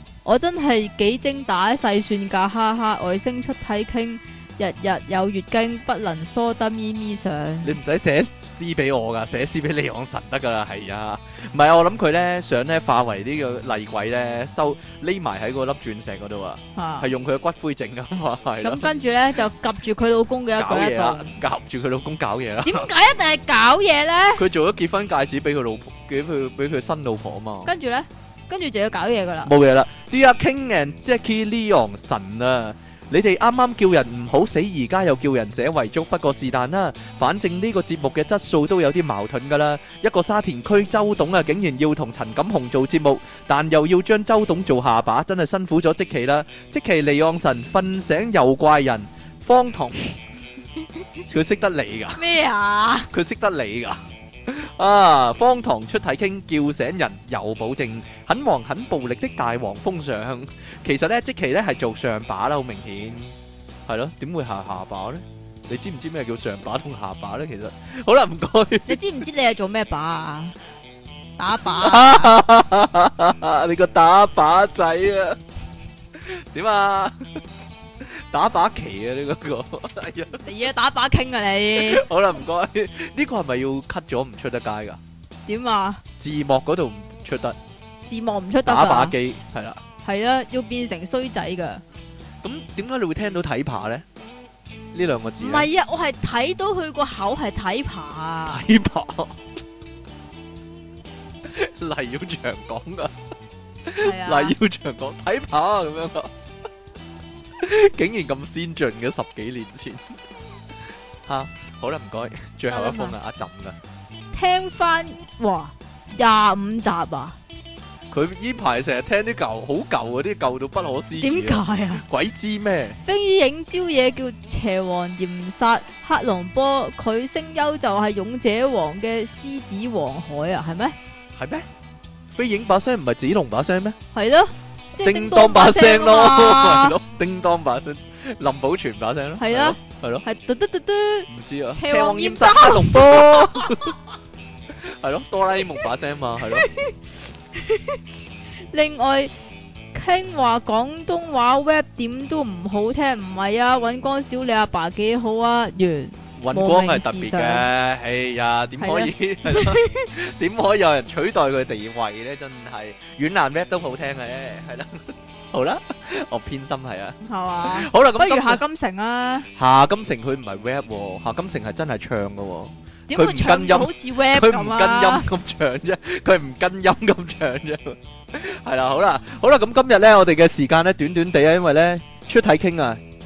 我真係幾精打細算㗎，哈哈！外星出體傾，日日有月經，不能疏得咪咪上。你唔使寫詩俾我噶，寫詩俾李昂臣得噶啦，係啊，唔係啊，我諗佢咧想咧化為呢個厲鬼咧，收匿埋喺嗰粒鑽石嗰度啊，啊係用佢嘅骨灰整啊 嘛，係咁啦，跟住呢，就夾住佢老公嘅一搞舉嘢啊一啦動。，夾住佢老公搞嘢啦，點解一定係搞嘢呢？佢做咗結婚戒指俾佢老婆，俾佢俾佢新老婆啊嘛。跟住呢，跟住就要搞嘢噶啦。冇嘢啦。呢阿 King and Jackie Leon 神啊！你哋啱啱叫人唔好死，而家又叫人寫遺囑，不過是但啦。反正呢個節目嘅質素都有啲矛盾㗎啦。一個沙田區周董啊，竟然要同陳錦雄做節目，但又要將周董做下巴，真係辛苦咗即期啦。即期離岸神瞓醒又怪人，荒 唐。佢識得你㗎。咩啊？佢識得你㗎。 啊！荒唐出體傾，叫醒人有保證，很黃很暴力的大黃風上。其實呢，即期呢係做上把啦，好明顯係咯。點會下下把呢？你知唔知咩叫上把同下把呢？其實好啦，唔該，你知唔知你係做咩靶啊？打靶。啊 你個打靶仔啊，點啊？ 打靶旗啊！呢、個哎呀，你啊打靶傾啊你？好啦，唔該，呢、個係咪要 cut 咗唔出得街㗎？點啊？字幕嗰度唔出得，字幕唔出得打㗎靶。機係啦。係啊，要變成衰仔㗎。咁點解你會聽到睇扒咧？呢兩個字唔呢係啊，我係睇到佢個口係睇爬啊。 睇扒，黎耀祥講噶，係啊黎耀祥講睇扒咁樣噶，竟然咁先進嘅十幾年前 吓、啊好啦，唔該，最後一封啦，阿朕啊噶，聽翻哇廿五集啊？佢呢排成日聽啲舊好舊嗰啲舊到不可思點議啊，解啊？鬼知咩？飛影招嘢叫邪王炎殺黑龍波，佢聲優就係勇者王嘅獅子王海啊，係咩？係咩？飛影把聲唔係子龍把聲咩？係咯，即係叮當當把聲聲咯， 啊係 嘛，咯，叮當把聲，林保全把聲咯，係啊係咯，係咯，係嘟嘟嘟嘟，唔知啊，邪王煙厭殺黑龍波， 係咯，哆啦 A 夢把聲嘛，係咯，另外。傾話廣東 à, Dạ. 話 rap 點都唔好聽，唔係啊！尹光小你阿爸幾好啊，完尹光係特別嘅，哎呀，點可以係咯點可以有人取代佢地位咧？真係軟爛 rap 都好聽嘅，係啦，好啦，我偏心係啊，係嘛？好啦，咁不如今夏金城啊，夏金城佢唔係 rap 喎，夏金城係真係唱嘅喎，點佢會唔唱跟到音好似 rap 佢唔咁啊？跟音咁唱啫， 佢唔跟音咁唱啫，係啦，好啦，好啦，咁今日咧我哋嘅時間咧短短地啊，因為咧出體傾啊，